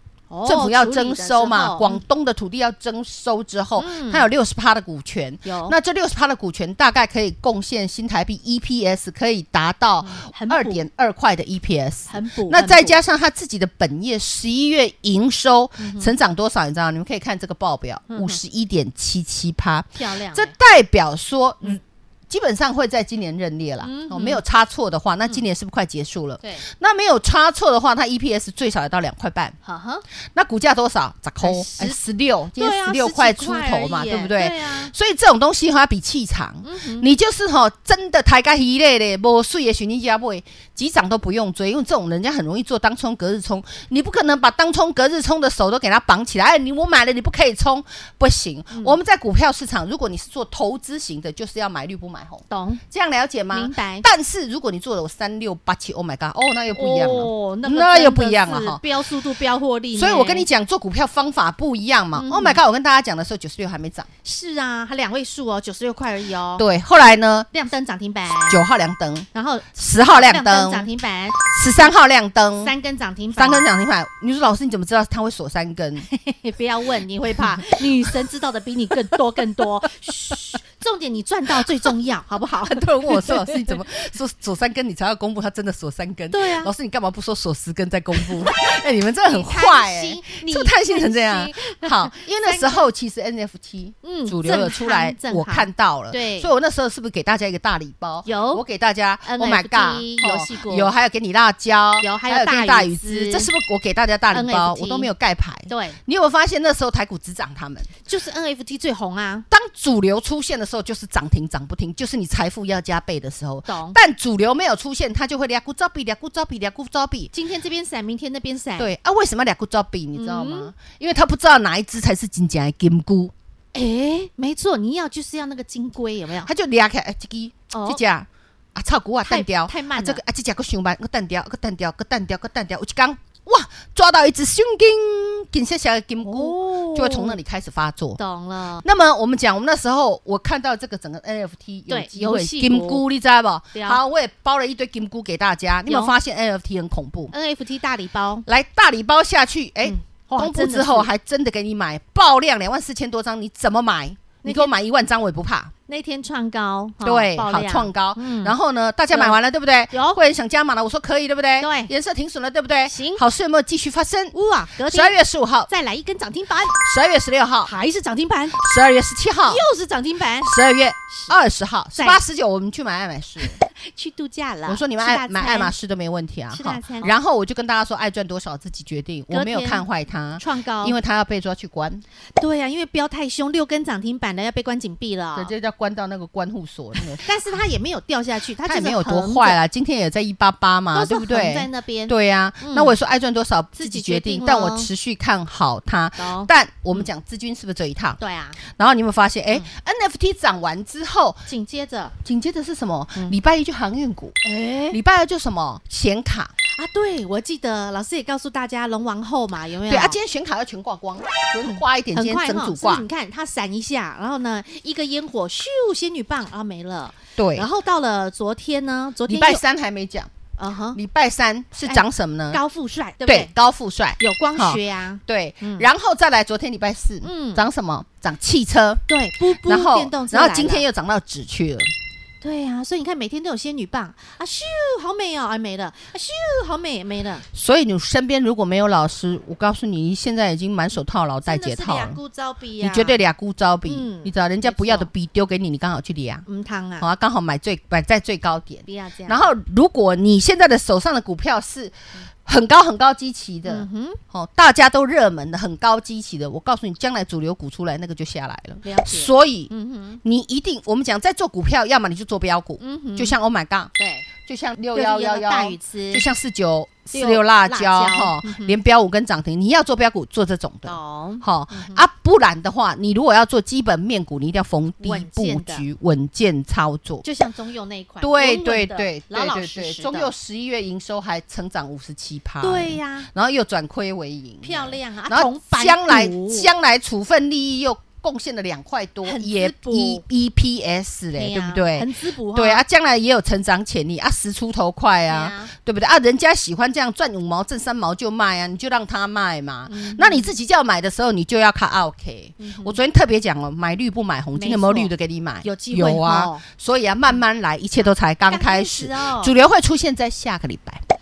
哦政府要处理的征收时嘛，候广东的土地要征收之后，嗯哦它有六十趴的股权，有那这六十趴的股权大概可以贡献新台币 EPS 可以达到嗯很补二点二块的 EPS。很补，那很再补加上他自己的本业十一月营收嗯成长多少，你知道？你们可以看这个报表，五十一点七七趴，漂亮欸，这代表说，嗯，基本上会在今年认列啦。嗯哦，没有差错的话，那今年是不是快结束了？对，那没有差错的话，它 EPS 最少也到两块半，哈哈，那股价多少？咋抠？十哎，十六，今对天啊十六十几块出块而头嘛，已对耶不对？对嗯啊所以这种东西哈，它比气场，你就是哈、真的抬价一类的，无水也许你家不会急涨都不用追，因为这种人家很容易做当冲隔日冲，你不可能把当冲隔日冲的手都给它绑起来。哎，你我买了你不可以冲，不行。嗯我们在股票市场，如果你是做投资型的，就是要买绿不买红，懂，这样了解吗？明白但是如果你做了我三六八七，Oh my god，哦，那又不一样了。哦， 那那个又真不的一样了是哈标速度、标获利呢，所以我跟你讲，做股票方法不一样嘛。嗯 oh my god，我跟大家讲的时候，九十六还没涨。是啊，还两位数哦，九十六块而已哦，对，后来呢，亮灯涨停板，九号亮灯，然后十号亮涨灯，停板，十三号亮灯，三根涨停板，三根涨停板。你说老师，你怎么知道它会锁三根？ 你 不要问，你会怕。女神知道的比你更多更多。嘘，重点你赚到最重要，好不 好？很多人问我说，老师你怎么 说锁三根，你才要公布它真的锁三根？对啊老师你干嘛不说锁十根再公 布？哎、你们真的很坏哎、你贪心你这么贪心成这样啊贪。好，因为那时候其实 NFT 嗯主流有出来正，行我看到了，对所以我那时候是不是给大家一个大礼包？有我给大家 NFT ，Oh my God，游戏股哦有还有给你辣椒，有还有给大你大禹禹之之，这是不是我给大家大礼包？ NFT 我都没有盖牌。对，你有没有发现那时候台股只涨他们？就是 NFT 最红啊，当主流出现的时候，就是涨停涨不停，就是你财富要加倍的时候。懂？但主流没有出现，它就会俩股招比，俩股招比，俩股招比。今天这边闪，明天那边闪，，对啊，为什么俩股招比？你知嗯道吗？因为他不知道哪一只才是真正的金菇，哎，没错，你要就是要那个金龟，有没有？他就俩开哎这个哦这只啊草股啊太蛋雕太慢啊这了个啊这只个上班个蛋雕个蛋雕个蛋雕个蛋雕，我就讲哇抓到一只胸金金闪闪的金哦菇，就会从那里开始发作。懂了，那么我们讲，我们那时候我看到这个整个 NFT 有对机游会戏金股菇，你知道不？对啊好，我也包了一堆金菇给大家。你有有没有发现 NFT 很恐怖？ NFT 大礼包，来大礼包下去，哎、嗯哇公布真的之后是还真的给你买，爆量两万四千多张，你怎么买？你给我买一万张，我也不怕。那天创高，哈对，爆好量创高嗯。然后呢，大家买完了，对不对？有会员想加码了，我说可以，对不对？对颜色停损了，对不对？行好事有没有继续发生？哇，隔十二天月十五号，再来一根涨停板，十二月十六号，还是涨停板，十二月十七号，又是涨停板，十二月二十号，再十八十九我们去买爱买仕。去度假了。我说你们吃爱大买餐爱马仕都没问题啊吃大餐然后我就跟大家说，爱赚多少自己决定，隔我没有天看坏它，创高，因为它要被抓去关，对啊呀、因为标太凶，六根涨停板的要被关紧闭了对，。这叫关到那个关护所 那个。但是它也没有掉下去，它它就是也没有多横着坏，啦，今天也在一八八嘛，都是对不横在对？那边。对呀、嗯那我也说爱赚多少自自己己决决定咯，哦定但我持续看好它。懂但我们讲资金是不是这一趟？对啊，然后你有没有发现，嗯哎、n f t 涨完之后，紧接着紧接着是什么？嗯礼拜一就航运股，哎礼拜二就什么显卡，啊，对我记得老师也告诉大家龙王后嘛，有没有？对啊，今天显卡要全挂光，昨天挂一点，很今天快整哈组是不挂是你，看它闪一下，然后呢，一个烟火咻，仙女棒啊没了。对然。后到了昨天呢，昨天礼拜又，三还没讲，嗯哼，礼拜三是涨什么呢？高富帅对不对对？高富帅，有光学啊，对嗯，然后再来昨天礼拜四，嗯涨什么？涨汽车，对，不不，然后电动车然后来今天了又涨到纸去了，对啊，所以你看每天都有仙女棒啊，咻，好美哦，啊没了，啊咻，好美没了。所以你身边如果没有老师，我告诉你，你现在已经满手套牢戴真的是解套俩了，顾招比呀，你绝对俩孤招比嗯，你知道人家没错不要的笔丢给你，你刚好去俩，唔通好啊，啊，刚好买最买在最高点不。要这样。然后，如果你现在的手上的股票是很高很高基期的嗯，哼，哦，大家都热门的、很高基期的，我告诉你，将来主流股出来，那个就下来了。了解所以嗯哼，你一定，我们讲在做股票，要么你就做标股，嗯哼，就像 Oh my God，对，就像六幺幺幺，大禹吃，就像四九四六六辣椒辣椒哈嗯，哼哦连标五跟涨停，你要做标股，做这种的。懂好、啊，不然的话，你如果要做基本面股，你一定要逢低稳布健的局，稳健操作。就像中佑那一款，对稳稳对的对老对老对实对，实的，中佑十一月营收还成长五十七趴，对呀，嗯然后又转亏为盈，漂亮啊，然后铜板将来股将来处分利益又贡献了两块多，很滋也补 E E P S 嘞，对啊不对？很滋补哈，对啊，将来也有成长潜力啊，十出头快对啊，啊，对不对啊？人家喜欢这样赚五毛挣三毛就卖啊，你就让他卖嘛。嗯那你自己要买的时候，你就要看 OK。我昨天特别讲了，买绿不买红，今天有没有没错绿的给你买？有机会有啊哦。所以啊，慢慢来，一切都才刚开始。刚开始哦主流会出现在下个礼拜，